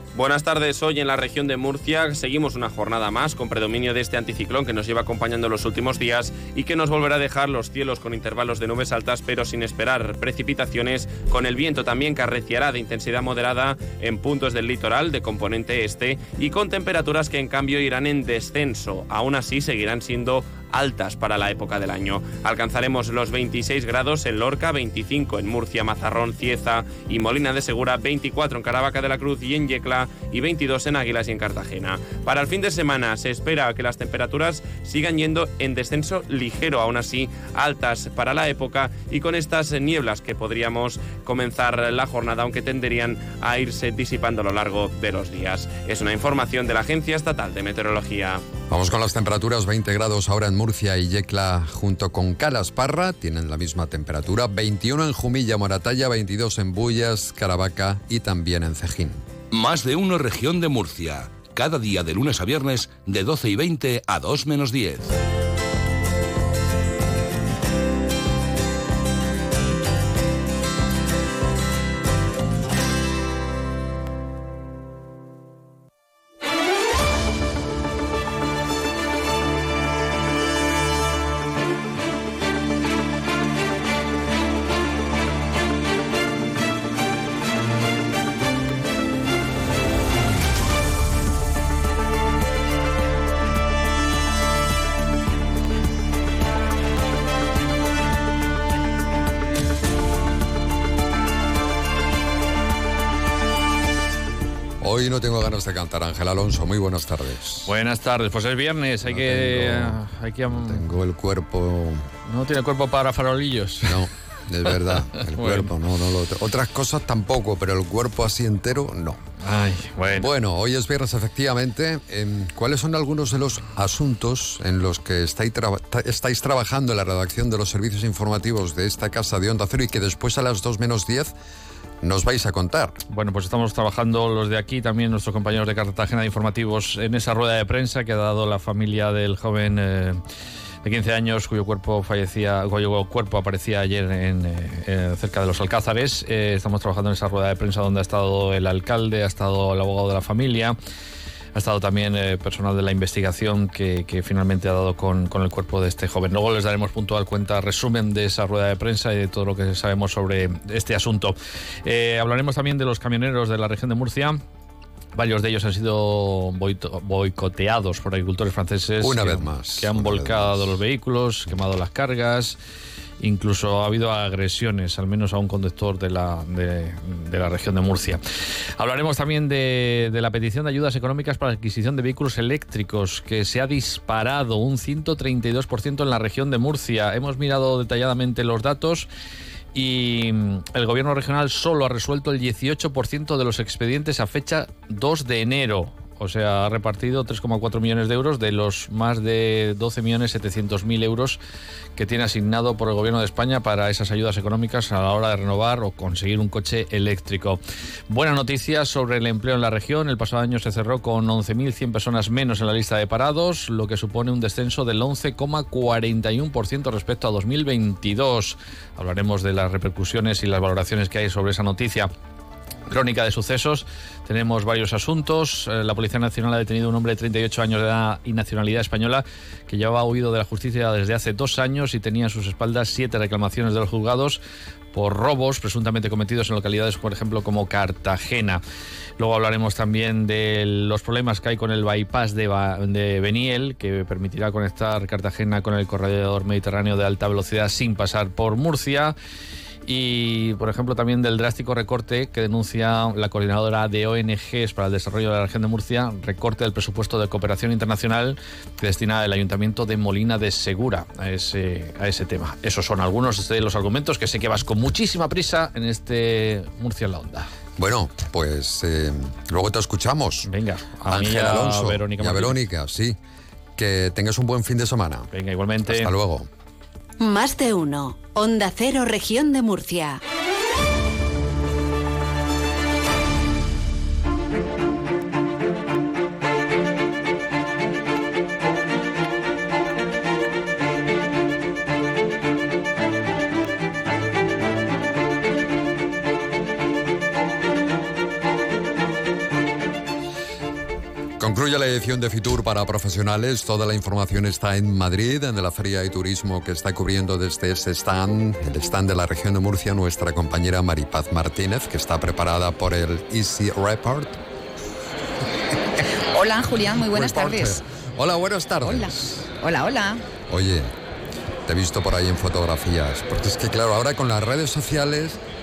Buenas tardes, hoy en la región de Murcia seguimos una jornada más con predominio de este anticiclón que nos lleva acompañando los últimos días y que nos volverá a dejar los cielos con intervalos de nubes altas pero sin esperar precipitaciones, con el viento también que arreciará de intensidad moderada en puntos del litoral de componente este y con temperaturas que en cambio irán en descenso, aún así seguirán siendo altas para la época del año. Alcanzaremos los 26 grados en Lorca, 25 en Murcia, Mazarrón, Cieza y Molina de Segura, 24 en Caravaca de la Cruz y en Yecla y 22 en Águilas y en Cartagena. Para el fin de semana se espera que las temperaturas sigan yendo en descenso ligero, aún así altas para la época y con estas nieblas que podríamos comenzar la jornada, aunque tenderían a irse disipando a lo largo de los días. Es una información de la Agencia Estatal de Meteorología. Vamos con las temperaturas, 20 grados ahora en Murcia y Yecla junto con Calasparra, tienen la misma temperatura, 21 en Jumilla, Moratalla, 22 en Bullas, Caravaca y también en Cejín. Más de uno región de Murcia, cada día de lunes a viernes de 12 y 20 a 2 menos 10. Hoy no tengo ganas de cantar, Ángel Alonso. Muy buenas tardes. Buenas tardes, pues es viernes, hay que... hay que tengo el cuerpo... No tiene cuerpo para farolillos. No. Es verdad, el cuerpo, no, no lo Otras cosas tampoco, pero el cuerpo así entero, no. Ay, bueno. Bueno, hoy es viernes, efectivamente. Em, ¿Cuáles son algunos de los asuntos en los que estáis, estáis trabajando en la redacción de los servicios informativos de esta casa de Onda Cero y que después a las 2 menos 10 nos vais a contar? Bueno, pues estamos trabajando los de aquí, también nuestros compañeros de Cartagena de Informativos, en esa rueda de prensa que ha dado la familia del joven... Eh, de 15 años cuyo cuerpo fallecía, aparecía ayer en, eh, cerca de los Alcázares. Eh, estamos trabajando en esa rueda de prensa donde ha estado el alcalde, ha estado el abogado de la familia. Ha estado también eh, personal de la investigación que, finalmente ha dado con, con, el cuerpo de este joven. Luego les daremos puntual cuenta, resumen de esa rueda de prensa y de todo lo que sabemos sobre este asunto. hablaremos también de los camioneros de la región de Murcia Varios de ellos han sido boicoteados por agricultores franceses. Una vez más. Que han volcado los vehículos, quemado las cargas. Incluso ha habido agresiones, al menos a un conductor de la, de, la región de Murcia. Hablaremos también de, de, la petición de ayudas económicas para la adquisición de vehículos eléctricos, que se ha disparado un 132% en la región de Murcia. Hemos mirado detalladamente los datos y el gobierno regional solo ha resuelto el 18% de los expedientes a fecha 2 de enero o sea, ha repartido 3,4 millones de euros de los más de 12 millones euros que tiene asignado por el Gobierno de España para esas ayudas económicas a la hora de renovar o conseguir un coche eléctrico. Buena noticia sobre el empleo en la región. El pasado año se cerró con 11.100 personas menos en la lista de parados, lo que supone un descenso del 11,41% respecto a 2022. Hablaremos de las repercusiones y las valoraciones que hay sobre esa noticia. Crónica de sucesos. Tenemos varios asuntos. Eh, la Policía Nacional ha detenido a un hombre de 38 años de edad y nacionalidad española que llevaba huido de la justicia desde hace dos años y tenía a sus espaldas siete reclamaciones de los juzgados por robos presuntamente cometidos en localidades, por ejemplo, como Cartagena. Luego hablaremos también de los problemas que hay con el bypass de, de Beniel, que permitirá conectar Cartagena con el corredor mediterráneo de alta velocidad sin pasar por Murcia y, por ejemplo, también del drástico recorte que denuncia la coordinadora de ONGs para el desarrollo de la región de Murcia, recorte del presupuesto de cooperación internacional que destina el Ayuntamiento de Molina de Segura a ese, a ese tema. Esos son algunos de los argumentos que sé que vas con muchísima prisa en este Murcia en la Onda. Bueno, pues eh, luego te escuchamos. Venga, a Ángel Alonso Verónica y a Verónica, sí. Que tengas un buen fin de semana. Venga, igualmente. Hasta luego. Más de uno. Onda Cero, Región de Murcia. Edición de Fitur para profesionales. Toda la información está en Madrid, en la Feria de Turismo que está cubriendo desde ese stand, el stand de la región de Murcia, nuestra compañera Maripaz Martínez, que está preparada por el Easy Report. Hola, Julián, muy buenas tardes. Hola, buenas tardes. Hola, hola, hola. Oye, te he visto por ahí en fotografías, porque es que claro, ahora con las redes sociales